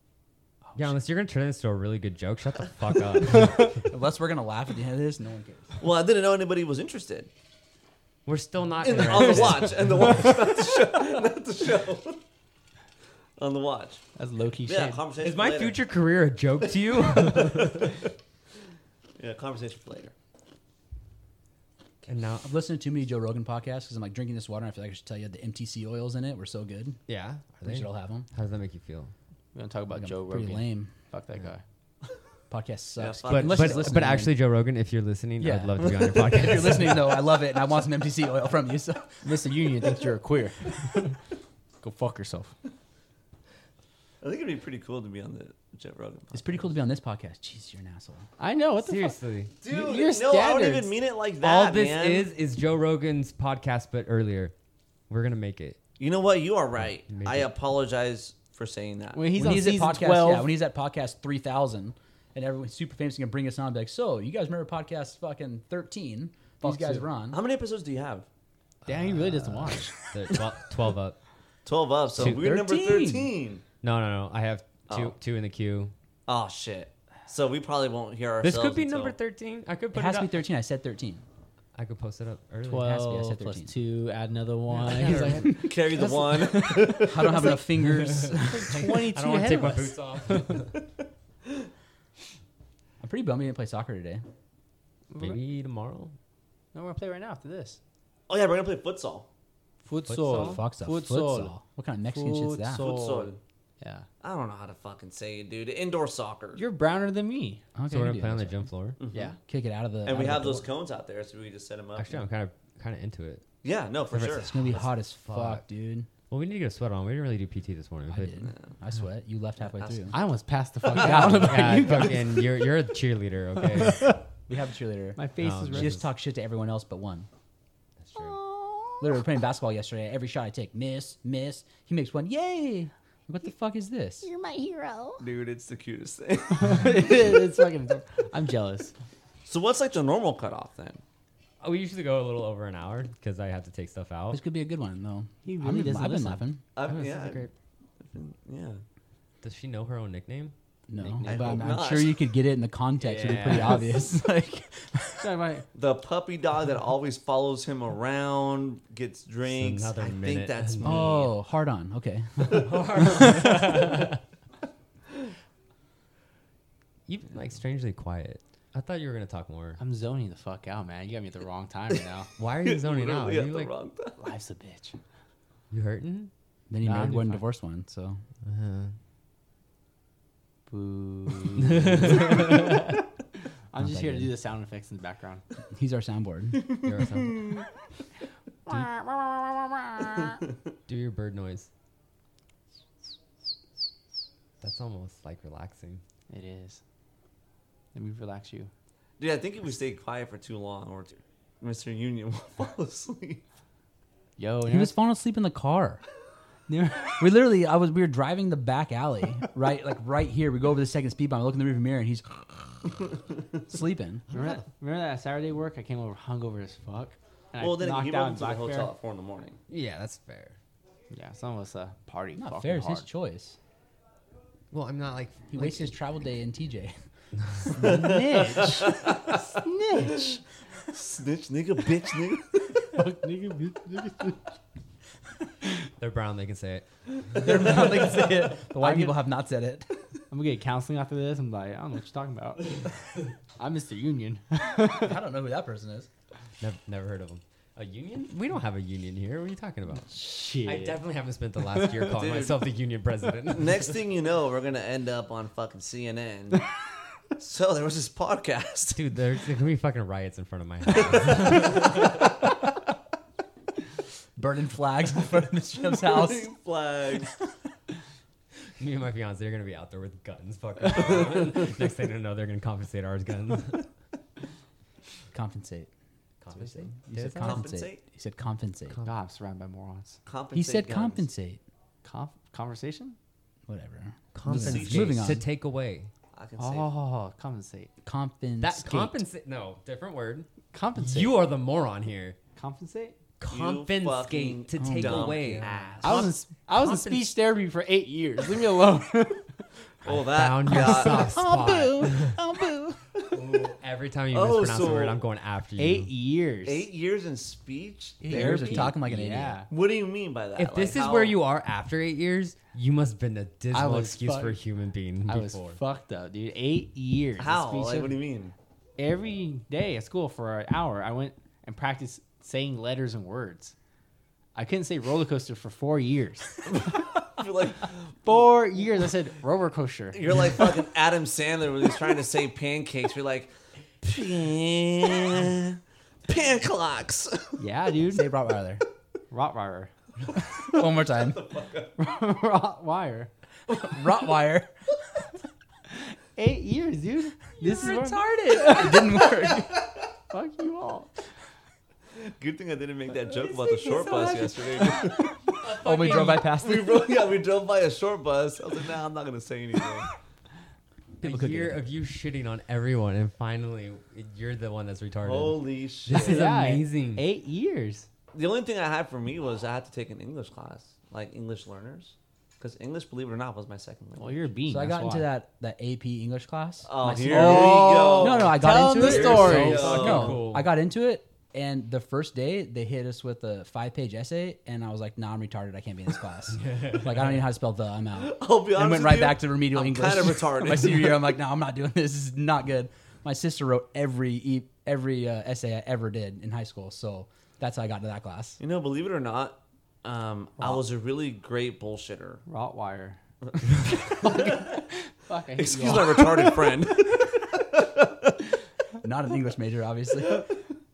Yeah, unless you're gonna turn this to a really good joke, shut the fuck up. Unless we're gonna laugh at the end of this, no one cares. Well, I didn't know anybody was interested We're still not in the, on the interested. watch and the watch, not the show, not the show. on the watch. That's low key Yeah, shit. conversation. Is for my later. future career a joke to you? Yeah, conversation for later. and now, I've listened to too many Joe Rogan podcasts because I'm like drinking this water. And I feel like I should tell you the MTC oils in it were so good. yeah, are We they- should all have them. How does that make you feel? We don't talk about Like, I'm Joe pretty Rogan. lame. Fuck that guy. Podcast sucks. fuck But Uh, Unless but, he's listening, but then- actually, Joe Rogan, if you're listening, Yeah. I'd love to be on your if you're podcast. listening though, I love it, and I want some MTC oil from you. So Mr. Union thinks you're a queer. Go fuck yourself. I think it'd be pretty cool to be on the Joe Rogan. it's pretty cool to be on this podcast. Jeez, you're an asshole. I know. What the fuck? Seriously, Dude, Y- no, your I don't standards. even mean it like that. all this man. is is Joe Rogan's podcast, but earlier. We're gonna make it. You know what? You are right. Maybe. I apologize for saying that. When he's when on he's at season podcast, twelve, yeah, when he's at podcast three thousand, and everyone's super famous and can bring us on, be like, so you guys remember podcast fucking thirteen? These Fuck guys you. were on. How many episodes do you have? damn, he really doesn't watch. The 12, 12 up. Twelve up. So Two. we're number 13. thirteen. No, no, no. I have two Oh. two in the queue. Oh shit. So we probably won't hear ourselves. This could be until- number thirteen. I could It put it, has to be up. thirteen. I said thirteen. I could post it up early. has to be, I Twelve said plus 13. two, add another one. Yeah, He's right. like, Carry the one. I don't have enough fingers. twenty-two I don't want to ahead take of my us. boots off. I'm pretty bummed we didn't play soccer today. Maybe tomorrow. No, we're gonna play right now after this. oh yeah, we're gonna play futsal. Futsal. Futsal. Fuck's a futsal. What kind of Mexican shit's that? Futsal. Futsal. Yeah. I don't know how to fucking say it, dude. Indoor soccer. You're browner than me. Okay, so we're we gonna do play on the that. gym floor. Yeah. Kick it out of the. and we out have of the those door. cones out there, so we just set them up. Actually, I'm kind of kind of into it. yeah, no, for sure. It's gonna be hot as fuck, fuck. dude. Well, we need to get a sweat on. We didn't really do PT this morning. I did. I sweat. You left halfway That's- through. I almost passed the fuck out. God, fucking, you're you're a cheerleader, okay? That's We have a cheerleader. My face No, is just- She red. just talked shit to everyone else but one. true. Oh, Literally, we were playing basketball yesterday. Every shot I take, miss, miss. He makes one. Yay! What the fuck is this? You're my hero. Dude, it's the cutest thing. it's fucking. I'm jealous. so what's like the normal cutoff then? Oh, We usually go a little over an hour because I have to take stuff out. This could be a good one though. He I'm really even- doesn't I've been listen. laughing. I, Oh, this is Uh, yeah, a great- yeah. Does she know her own nickname? No, I but I'm, hope I'm not. sure you could get it in the context. It'd be pretty Yes. obvious. like, Sorry, my- The puppy dog that always follows him around, gets drinks. another I minute. think that's me. oh, hard on. Okay. You've been like strangely quiet. I thought you were gonna talk more. I'm zoning the fuck out, man. You got me at the wrong time right now. Why are you zoning out? Are Literally at you the like wrong time. Life's a bitch. you hurting? Then he Nah, I'll married do one, fine. divorced one. So Boo. I'm Not just that here to good. do the sound effects in the background. he's our soundboard. You're a sound- Do your bird noise. That's almost like relaxing. It is. Let me relax you. Dude, I think if we stay quiet for too long, or t- Mr. Union will fall asleep. Yo, he was falling asleep in the car. we literally, I was, we were driving the back alley, right, like right here. We go over the second speed bump. I look in the rearview mirror, and he's sleeping. remember that, remember that Saturday work? I came over hungover as fuck. And well, then I he went knocked down to the Black Bear. hotel at four in the morning. Yeah, that's fair. Yeah, some of us uh, party Not fucking fair. It's hard. his choice. Well, I'm not like He like, wastes his travel day in TJ. Snitch. Snitch. Snitch, nigga, bitch, nigga. Fuck nigga, bitch, nigga. They're brown. They can say it. They're not like say it. The white I'm people have not said it. I'm gonna get counseling after this. I'm like, I don't know what you're talking about. I'm Mr. Union. I don't know who that person is. Never, never heard of them. A union? We don't have a union here. What are you talking about? Shit. I definitely haven't spent the last year calling Dude. myself the union president. Next thing you know, we're gonna end up on fucking CNN. so there was this podcast. Dude, there's there's gonna be fucking riots in front of my house. Burning flags in front of Miss Jim's house. flags. Me and my fiance are gonna be out there with guns. Fucking. Next thing you know, they're gonna confiscate ours guns. Compensate. Confiscate? You Confiscate. said compensate. Compensate? He said compensate. God, I'm surrounded by morons. Compensate He said guns. compensate. Conf- conversation? Whatever. Confiscate. Moving on. To take away. I can say Oh, compensate. Compensate. That compensate. No, different word. Compensate. You are the moron here. compensate? Confiscate to fucking take dumb away. ass. I was in, s- I was in speech therapy for eight years. Leave me alone. Oh, that Found your got- soft spot. Oh, boo. Ooh, Every time you Oh, mispronounce a so- word, I'm going after you. eight years. Eight years in speech. years therapy? of talking like an Yeah. idiot. What do you mean by that? If this is where you are after eight years, you must have been a dismal was excuse fuck- for a human being I was before. fucked up, dude. Eight years. of How? speech Like, what do you mean? every day at school for an hour, I went and practiced saying letters and words. I couldn't say roller coaster for four years. You're like, Four years. I said roller coaster. you're like fucking Adam Sandler when he's trying to say pancakes. You're like, pan, pan clocks. Yeah, dude. Say Rottweiler. Rottweiler. One more time. Rottweiler. Rottweiler. Eight years, dude. This is where- retarded. it didn't work. fuck you all. Good thing I didn't make that joke about the short bus yesterday. Oh, we drove by past we it. drove, yeah, we drove by a short bus. I was like, nah, I'm not gonna say anything. A could get year it. of you shitting on everyone, and finally you're the one that's retarded. Holy This shit! is amazing. Eight years. The only thing I had for me was I had to take an English class, like English learners, because English, believe it or not, was my second language. Well, you're a bean. So I got that's into why. that, that AP English class. Oh, My here senior- we go. No, no, I got Tell into the it. story. You're so no, cool. I got into it, and the first day they hit us with a five-page essay, and I was like, "Nah, I'm retarded. I can't be in this class. like, I don't even know how to spell the. I'm out." I'll Oh, be honest. and went with right you, back to remedial I'm English. Kind of retarded. My senior year, I'm like, "No, I'm not doing this. This is not good." My sister wrote every e- every uh, essay I ever did in high school, so that's how I got into that class. You know, believe it or not, um, I was a really great bullshitter. Rottweiler. Fuck, I hate you Excuse all. my retarded friend. Not an English major, obviously. This